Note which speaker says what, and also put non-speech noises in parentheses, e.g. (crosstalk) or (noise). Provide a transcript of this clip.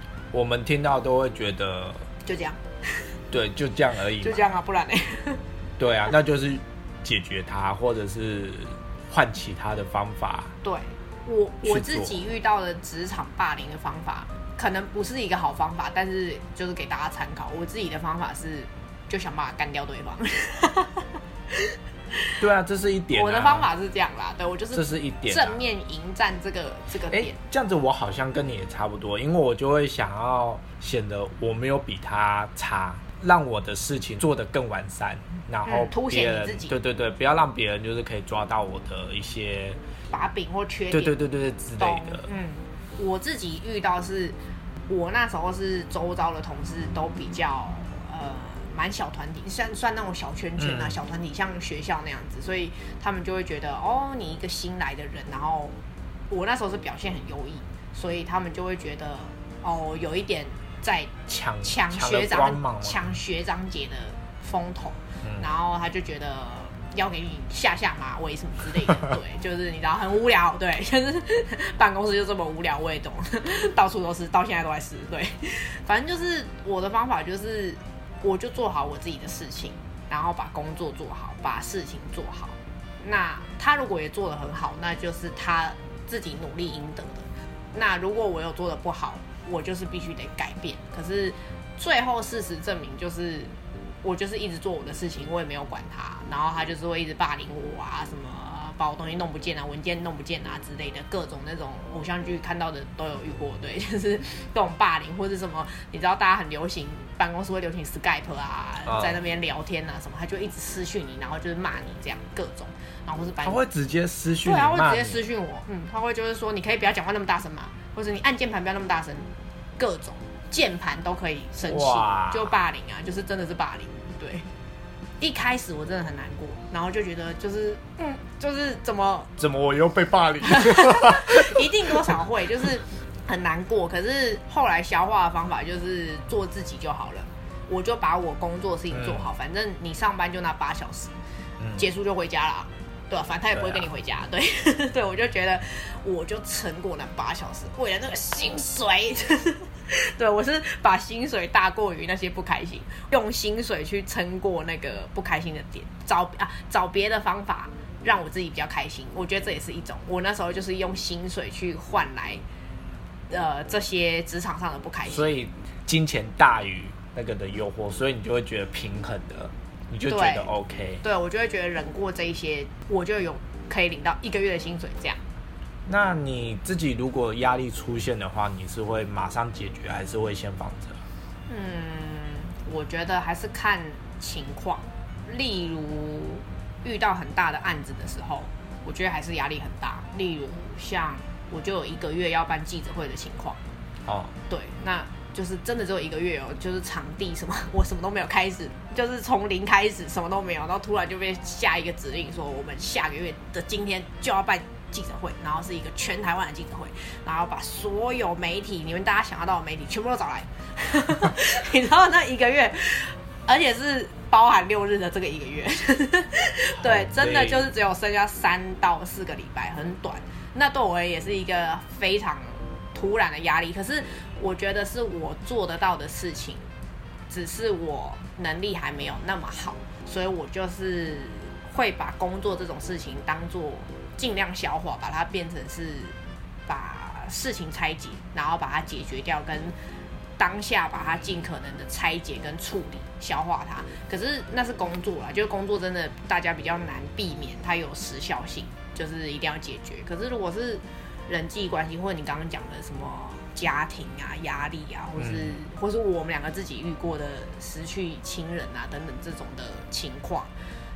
Speaker 1: 我们听到都会觉得，
Speaker 2: 就这样，
Speaker 1: 对，就这样而已嘛。
Speaker 2: 就这样啊，不然呢？
Speaker 1: 对啊，那就是解决它，或者是换其他的方法。
Speaker 2: 对我我
Speaker 1: 去做
Speaker 2: 自己遇到的职场霸凌的方法，可能不是一个好方法，但是就是给大家参考。我自己的方法是，就想办法干掉对方。
Speaker 1: 对啊，这是一点、啊。
Speaker 2: 我的方法是这样啦，对我就
Speaker 1: 这
Speaker 2: 是
Speaker 1: 是一点、啊。
Speaker 2: 正面迎战这个这个
Speaker 1: 哎、
Speaker 2: 点。
Speaker 1: 这样子我好像跟你也差不多，因为我就会想要显得我没有比他差，让我的事情做得更完善，然后
Speaker 2: 嗯凸显
Speaker 1: 别
Speaker 2: 你
Speaker 1: 人、
Speaker 2: 自己
Speaker 1: 对对对，不要让别人就是可以抓到我的一些，
Speaker 2: 把柄或缺点，
Speaker 1: 对对对对对之类
Speaker 2: 懂
Speaker 1: 的。
Speaker 2: 嗯，我自己遇到是，我那时候是周遭的同事都比较呃蛮小团体，算算那种小圈圈啊，
Speaker 1: 嗯
Speaker 2: 小团体像学校那样子，所以他们就会觉得哦，你一个新来的人，然后我那时候是表现很优异，所以他们就会觉得哦，有一点在
Speaker 1: 抢
Speaker 2: 抢学
Speaker 1: 了光
Speaker 2: 长
Speaker 1: 芒嘛，
Speaker 2: 抢学长姐的风头，
Speaker 1: 嗯
Speaker 2: 然后他就觉得要给你下下马威什么之
Speaker 1: (laughs)
Speaker 2: 类的，对，就是你知道很无聊，对，就是 (laughs) 办公室就这么无聊，我也懂， (laughs) 到处都是，到现在都在是，对，反正就是我的方法就是，我就做好我自己的事情，然后把工作做好，把事情做好。那他如果也做得很好，那就是他自己努力赢得的。那如果我有做的不好，我就是必须得改变。可是最后事实证明，就是我就是一直做我的事情，我也没有管他，然后他就是会一直霸凌我啊，什么把我东西弄不见啊，文件弄不见啊之类的，各种那种偶像剧看到的都有遇过，对，就是这种霸凌或是什么，你知道大家很流行办公室会流行 Skype 啊，
Speaker 1: 啊
Speaker 2: 在那边聊天啊什么，他就一直私讯你，然后就是骂你这样各种，然后或是把
Speaker 1: 他
Speaker 2: 你
Speaker 1: 会直接私讯
Speaker 2: 对
Speaker 1: 你
Speaker 2: 啊，
Speaker 1: 骂
Speaker 2: 会直接
Speaker 1: 你
Speaker 2: 私讯我，嗯，他会就是说你可以不要讲话那么大声嘛，或者你按键盘不要那么大声，各种键盘都可以生气
Speaker 1: 哇，
Speaker 2: 就霸凌啊，就是真的是霸凌，对。一开始我真的很难过，然后就觉得就是嗯，就是怎么
Speaker 1: 怎么我又被霸凌？
Speaker 2: 一定多少会，就是很难过。可是后来消化的方法就是做自己就好了，我就把我工作的事情做好，反正你上班就那八小时，
Speaker 1: 嗯
Speaker 2: 结束就回家啦。对、啊，反正他也不会
Speaker 1: 对
Speaker 2: 跟
Speaker 1: 啊
Speaker 2: 你回家。对、对， (laughs) 我就觉得我就撑过那八小时，为了那个薪水， (laughs) 对我是把薪水大过于那些不开心，用薪水去撑过那个不开心的点，找啊找别的方法让我自己比较开心。我觉得这也是一种，我那时候就是用薪水去换来，呃这些职场上的不开心。
Speaker 1: 所以金钱大于那个的诱惑，所以你就会觉得平衡的，你就觉得
Speaker 2: 对
Speaker 1: OK。
Speaker 2: 对我就会觉得忍过这一些，我就有可以领到一个月的薪水这样。
Speaker 1: 那你自己如果压力出现的话，你是会马上解决，还是会先放着？
Speaker 2: 嗯，我觉得还是看情况，例如遇到很大的案子的时候，我觉得还是压力很大。例如像我就有一个月要办记者会的情况，
Speaker 1: 哦， (laughs)
Speaker 2: 对，那就是真的只有一个月哦，就是场地什么， (laughs) 我什么都没有开始，就是从零开始，什么都没有，然后突然就被下一个指令说，我们下个月的今天就要办记者会，然后是一个全台湾的记者会，然后把所有媒体，你们大家想得到的媒体全部都找来， (laughs) 你知道那一个月，而且是包含六日的这个一个月， (laughs) 对，真的就是只有剩下三到四个礼拜，很短。那对我而言也是一个非常突然的压力，可是我觉得是我做得到的事情，只是我能力还没有那么好，所以我就是会把工作这种事情当做尽量消化，把它变成是把事情拆解，然后把它解决掉，跟当下把它尽可能的拆解跟处理、消化它。可是那是工作啦，就是工作真的大家比较难避免，它有时效性，就是一定要解决。可是如果是人际关系，或者你刚刚讲的什么家庭啊、压力啊，或是、或是我们两个自己遇过的失去亲人啊等等这种的情况，